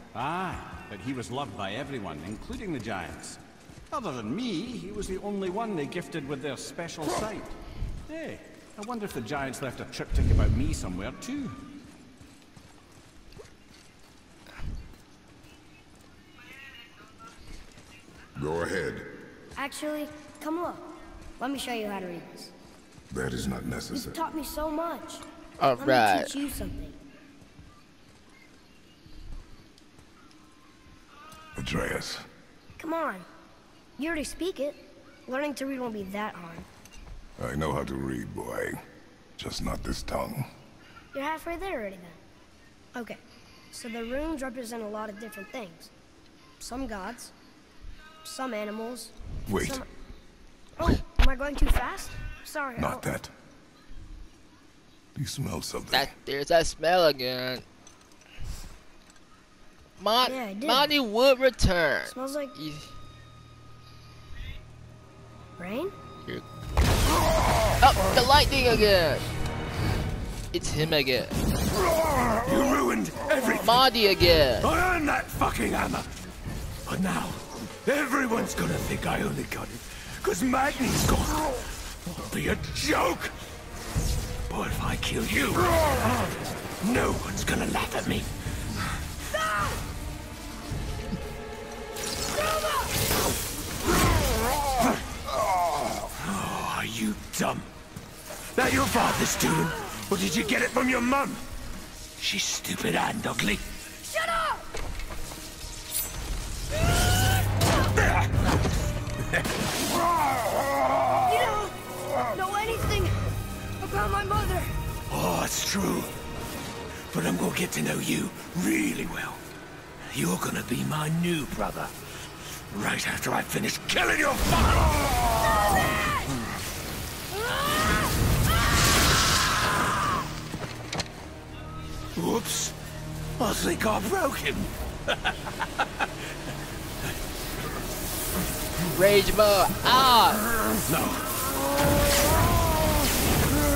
Ah, but he was loved by everyone, including the Giants. Other than me, he was the only one they gifted with their special sight. Hey, I wonder if the Giants left a triptych about me somewhere, too. Go ahead. Actually, come look. Let me show you how to read this. That is not necessary. You've taught me so much. All Let right. me teach you something. Atreus. Come on. You already speak it. Learning to read won't be that hard. I know how to read, boy. Just not this tongue. You're halfway there already then. Okay, so the runes represent a lot of different things. Some gods, some animals. Wait, Some... Oh, am I going too fast? Sorry. Not don't- that. Do you smell something? That there's that smell again. Mon Yeah, I did. Modi would return. Smells like You- rain? Oh, the lightning again. It's him again. You ruined everything. Modi again. I earned that fucking hammer. But now, everyone's gonna think I only got it because Magni's gone. It'll be a joke. But if I kill you, no one's gonna laugh at me. Dumb? That your father's doing? Or did you get it from your mum? She's stupid and ugly. Shut up! you don't know anything about my mother. Oh, it's true. But I'm gonna get to know you really well. You're gonna be my new brother. Right after I finish killing your father! Whoops. I think I broke him. Rage mode. Ah. No.